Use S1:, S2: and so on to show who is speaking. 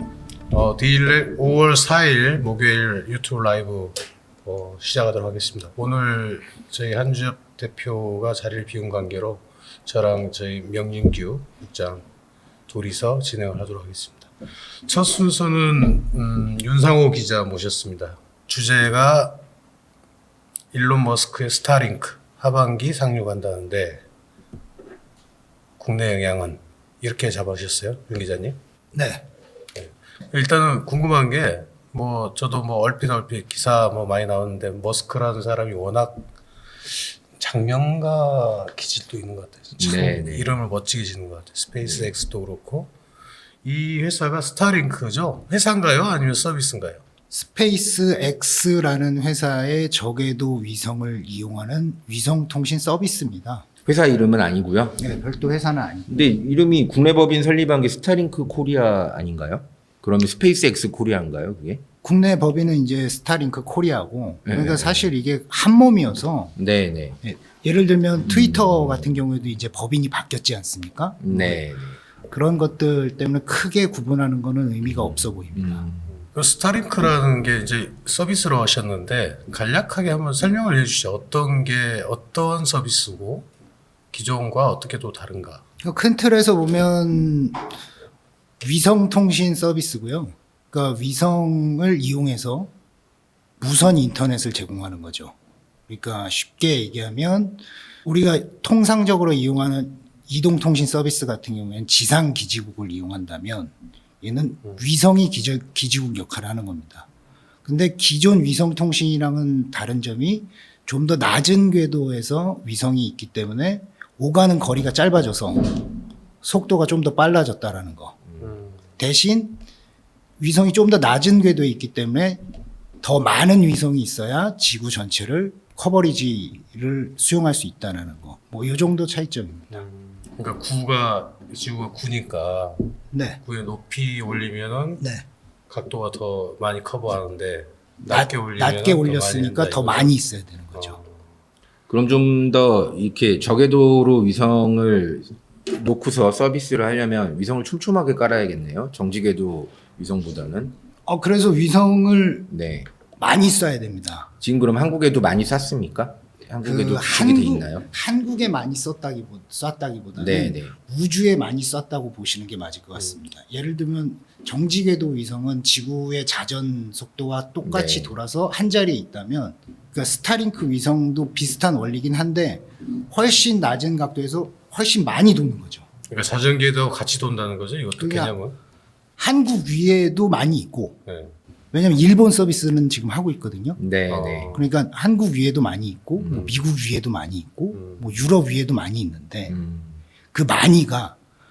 S1: 어, 디일 5월 4일 목요일 유튜브 라이브 어, 시작하도록 하겠습니다. 오늘 저희 한주엽 대표가 자리를 비운 관계로 저랑 저희 명진규 국장 둘이서 진행을 하도록 하겠습니다. 첫 순서는 음, 윤상호 기자 모셨습니다. 주제가 일론 머스크의 스타링크 하반기 상륙한다는데 국내 영향은 이렇게 잡아주셨어요, 윤 기자님?
S2: 네.
S1: 일단은 궁금한 게 뭐 저도 뭐 얼핏 얼핏 기사 뭐 많이 나오는데 머스크라는 사람이 워낙 장명가 기질도 있는 것 같아요. 참
S3: 네, 네.
S1: 이름을 멋지게 지는 것 같아요. 스페이스 X도 그렇고 이 회사가 스타링크죠. 회사인가요? 아니면 서비스인가요?
S2: 스페이스 X라는 회사의 저궤도 위성을 이용하는 위성 통신 서비스입니다.
S3: 회사 이름은 아니고요.
S2: 네, 별도 회사는 아니고.
S3: 근데 이름이 국내 법인 설립한 게 스타링크 코리아 아닌가요? 그러면 스페이스 X 코리아인가요, 그게?
S2: 국내 법인은 이제 스타링크 코리아고, 그러니까
S3: 네.
S2: 사실 이게 한 몸이어서,
S3: 네, 네.
S2: 예, 예를 들면 트위터 같은 경우에도 이제 법인이 바뀌었지 않습니까?
S3: 네.
S2: 그런 것들 때문에 크게 구분하는 거는 의미가 없어 보입니다.
S3: 음.
S1: 그 스타링크라는 게 이제 서비스로 하셨는데 간략하게 한번 설명을 해주시죠. 어떤 게 어떤 서비스고 기존과 어떻게 또 다른가?
S2: 큰 틀에서 보면 위성 통신 서비스고요. 그러니까 위성을 이용해서 무선 인터넷을 제공하는 거죠. 그러니까 쉽게 얘기하면 우리가 통상적으로 이용하는 이동 통신 서비스 같은 경우에는 지상 기지국을 이용한다면 얘는 위성이 기저, 기지국 역할을 하는 겁니다. 근데 기존 위성 통신이랑은 다른 점이 좀 더 낮은 궤도에서 위성이 있기 때문에 오가는 거리가 짧아져서 속도가 좀 더 빨라졌다라는 거. 대신 위성이 좀 더 낮은 궤도에 있기 때문에 더 많은 위성이 있어야 지구 전체를 커버리지를 수용할 수 있다는 거. 뭐 이 정도 차이점입니다.
S1: 그러니까 구가 지구가 구니까
S2: 네.
S1: 구의 높이 올리면은
S2: 네.
S1: 각도가 더 많이 커버하는데
S2: 낮,
S1: 낮게 올리면
S2: 낮게 올렸으니까 더 많이 있어야 되는
S1: 어.
S2: 거죠.
S3: 그럼 좀 더 이렇게 저궤도로 위성을 놓고서 서비스를 하려면 위성을 촘촘하게 깔아야겠네요. 정지궤도 위성보다는.
S2: 어, 그래서 위성을
S3: 네.
S2: 많이 써야 됩니다.
S3: 지금 그럼 한국에도 많이 쐈습니까? 한국에도 구축이 돼 있나요?
S2: 한국에 많이 썼다기 쐈다기보다는
S3: 네, 네.
S2: 우주에 많이 쐈다고 보시는 게 맞을 것 같습니다.
S3: 음.
S2: 예를 들면 정지궤도 위성은 지구의 자전 속도와 똑같이
S3: 네.
S2: 돌아서 한 자리에 있다면 그러니까 스타링크 위성도 비슷한 원리긴 한데 훨씬 낮은 각도에서 훨씬 많이 도는 거죠.
S1: 그러니까 자전기도 같이 돈다는 거죠. 이것도
S2: 그러니까
S1: 개념은.
S2: 한국 위에도 많이 있고
S1: 네.
S2: 왜냐하면 일본 서비스는 지금 하고 있거든요.
S3: 네,
S1: 어.
S3: 네.
S2: 그러니까 한국 위에도 많이 있고 뭐
S3: 음.
S2: 미국 위에도 많이 있고
S1: 음.
S2: 뭐 유럽 위에도 많이 있는데
S3: 음.
S2: 그 많이가